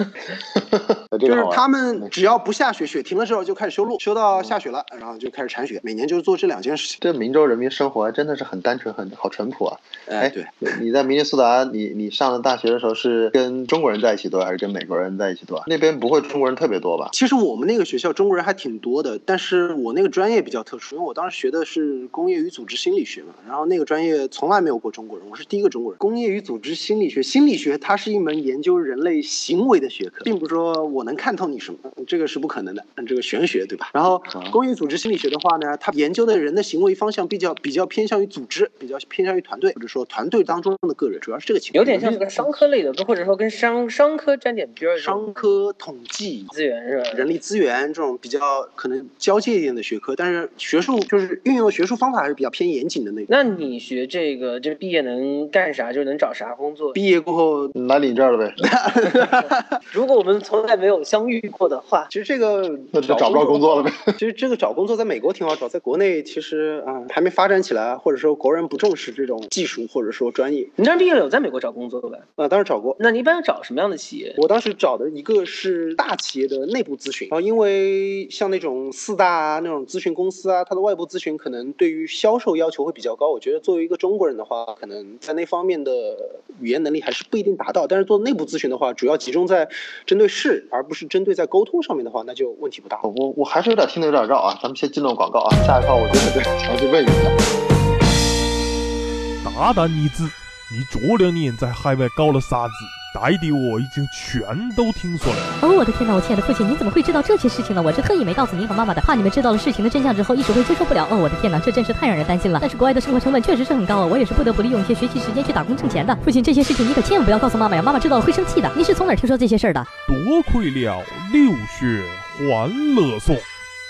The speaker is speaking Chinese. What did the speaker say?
呃这 就个是好玩他们只要不下雪，雪停了之后就开始修路，修到下雪了，然后就开始铲雪，每年就是做这两件事情。这明州人民生活还真的是很单纯，很好淳朴啊！哎哎，对。你在明尼苏达，你你上了大学的时候是跟中国人在一起多，还是跟美国人在一起多？那边不会中国人特别多吧？其实我们那个学校中国人还挺多的，但是我那个专业比较特殊，因为我当时学的是工业与组织心理学嘛，然后那个专业从来没有过中国人，我是第一个中国人。工业与组织心理学，心理学它是一门研究人类行为的学科，并不是说我能看透你什么，这个是不可能的，嗯这个玄学对吧？然后啊工业与组织心理学的话呢，它研究的人的行为方向比较比较偏向于组织，比较偏向于团队，或者说团队当中的个人，主要是这个情况。有点像这个商科类的，跟或者说跟商商科沾点边儿，商科统计资源是吧？人力资源这种比较可能交界一点的学科，但是学术就是运用学术方法还是比较偏严谨的那种。那你学这个，这毕业能干啥？就能找啥工作？毕业过后，来你这儿了呗，如果我们从来没有相遇过的话，其实这个那就找不着工作了呗。其实这个找工作在美国挺好找，在国内其实啊、还没发展起来，或者说国人不重视这种技术或者说专业你当时毕业了有在美国找工作吧？啊、当然找过。那你一般找什么样的企业？我当时找的一个是大企业的内部咨询，然后因为像那种四大啊那种咨询公司啊，它的外部咨询可能对于销售要求会比较高。我觉得作为一个中国人的话，可能在那方面的语言能力还是不一定达到。但是做内部咨询的话，主要集中在针对事，而不是针对在沟通上面的话，那就问题不大。我我还是有点听得有点绕啊，咱们先进段广告啊，下一块我觉得得详细问一下。大胆一次，你这两年在海外搞了啥子？带的我已经全都听说了。哦，我的天哪！我亲爱的父亲，你怎么会知道这些事情呢？我这特意没告诉您和妈妈的，怕你们知道了事情的真相之后一时会接受不了。哦，我的天哪，这真是太让人担心了。但是国外的生活成本确实是很高啊，我也是不得不利用一些学习时间去打工挣钱的。父亲，这些事情你可千万不要告诉妈妈呀，妈妈知道了会生气的。您是从哪儿听说这些事儿的？多亏了留学欢乐颂，